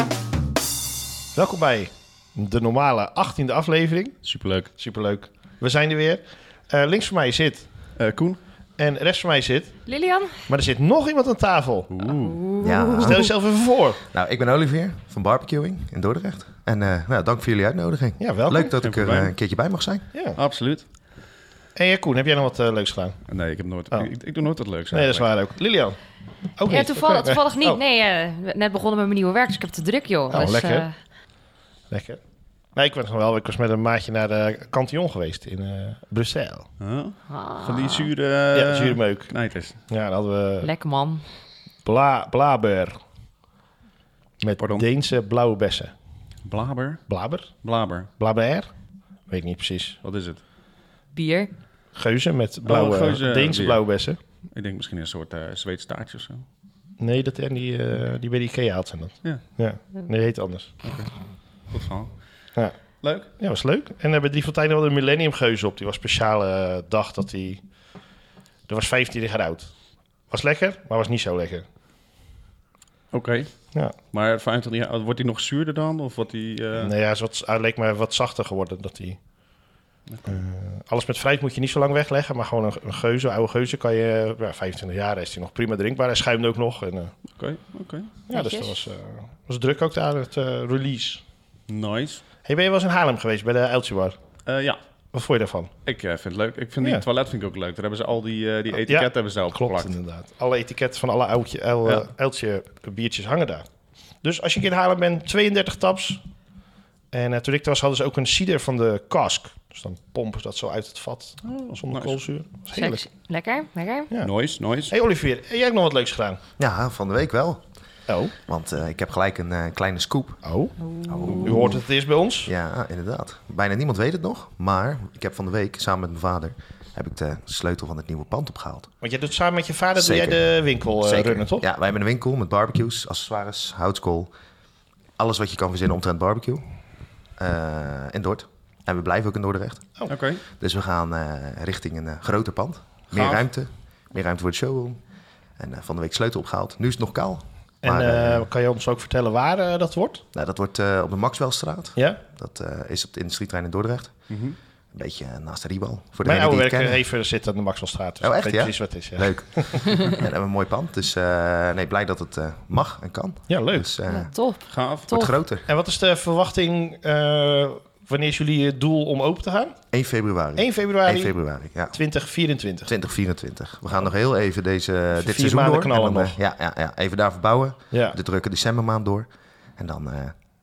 Welkom bij de normale 18e aflevering. Superleuk. Superleuk. We zijn er weer. Eh, links van mij zit Eh Koen? en rechts van mij zit, Lilian? maar er zit nog iemand aan tafel. Ja. Stel jezelf even voor. Nou, ik ben Olivier van Barbecuing in Dordrecht. En eh, nou, dank voor jullie uitnodiging. Ja, welkom. Leuk dat Geen ik er probleem. eh, een keertje bij mag zijn. Ja. Absoluut. En ja, Koen, heb jij nog wat eh, leuks gedaan? Nee, ik, heb nooit, Oh. ik, ik doe nooit wat leuks. Nee, dat is eigenlijk. waar ook. Lilian? Ook Ja, niet? toevallig, Oké. toevallig niet. Oh, Nee, eh, net begonnen met mijn nieuwe werk, dus ik heb het te druk, joh. Oh, dus, lekker. eh, Lekker. Nee, ik was nog wel. Ik was met een maatje naar de Cantillon geweest in eh Brussel. Huh? ah, Van die zure... ja, Eh, zure meuk. Knijters. Ja, dan hadden we Lekker, man. bla, blaber. Met Pardon? Deense blauwe bessen. Blaber? Blaber? Blaber. Blaber? Weet ik niet precies. Wat is het? Bier. Geuzen met blauwe, Oh, geuzen, Deense bier. blauwe bessen. Ik denk misschien een soort eh Zweeds taartje of zo. Nee, dat en die, eh, die bij de Ikea had zijn dat. Ja. ja. Nee, die heet anders. Goed verhaal. Ja. Leuk. Ja, was leuk. En eh, bij Drie Fonteinen hadden we een Millennium Geuze op. Die was speciale eh, dag dat die... Er was 25 jaar oud. Was lekker, maar was niet zo lekker. Oké. Ja. Maar 25 jaar, oud, wordt die nog zuurder dan? Of wordt die... eh, Nou ja, is wat, hij leek me wat zachter geworden. Dat die, Eh, alles met fruit moet je niet zo lang wegleggen. Maar gewoon een, een geuze, oude geuze, kan je... Ja, 25 jaar is die nog prima drinkbaar. Hij schuimt ook nog. En, eh, Oké, oké. ja, dus dat Netjes. was, eh, was druk ook daar, het eh, release. Nice. Hey, ben je wel eens in Haarlem geweest bij de Eltje Bar? Eh, ja, Wat vond je daarvan? ik eh, vind het leuk. Ik vind die Ja. toilet vind ik ook leuk. Daar hebben ze al die, eh, die Ja, etiketten hebben ze daar opgeplakt. inderdaad. Alle etiketten van alle oudje, el, Ja. Eltje biertjes hangen daar. Dus als je een keer in Haarlem bent, 32 taps. En eh, toen ik daar was, hadden ze ook een cider van de kask. Dus dan pompen ze dat zo uit het vat. Oh, Zonder nice. koolzuur. Dat is heerlijk. Seks. Lekker, lekker. Ja. Nice, nice. Hey Olivier, heb jij ook nog wat leuks gedaan? Ja, van de week wel. Oh. Want eh, ik heb gelijk een eh, kleine scoop. Oh. U hoort het eerst bij ons. Ja, ah, inderdaad. Bijna niemand weet het nog. Maar ik heb van de week samen met mijn vader heb ik de sleutel van het nieuwe pand opgehaald. Want jij doet samen met je vader Zeker. doe jij de winkel eh, runnen, toch? Ja, wij hebben een winkel met barbecues, accessoires, houtskool. Alles wat je kan verzinnen omtrent barbecue. Eh, in Dort. En we blijven ook in Dordrecht. Oké. Dus we gaan eh, richting een eh, groter pand. Meer Gaaf. ruimte. Meer ruimte voor de showroom. En eh, van de week sleutel opgehaald. Nu is het nog kaal. En Maar, eh, eh, kan je ons ook vertellen waar eh, dat wordt? nou, dat wordt eh, op de Maxwellstraat. Ja? Dat eh, is op de industrietrein in Dordrecht. Een beetje eh, naast de Riebal. Voor Mhm. Mijn degenen oude eh, die het kennen. werkgever zit aan de Maxwellstraat. Dus Oh, ik echt, weet ja? precies wat het is. Ja. Leuk. ja, dan hebben we een mooi pand. Dus eh, nee, blij dat het eh, mag en kan. Ja, leuk. Dus eh, Ja, top. Gaaf. wordt Tof. groter. En wat is de verwachting eh, wanneer is jullie het doel om open te gaan? 1 februari. 1 februari 1 februari, ja. 2024. 2024. We gaan nog heel even deze, dit vier seizoen maanden door. knallen en dan, eh, nog. Ja, ja, ja, even daarvoor bouwen. Ja. De drukke decembermaand door. En dan eh, gaan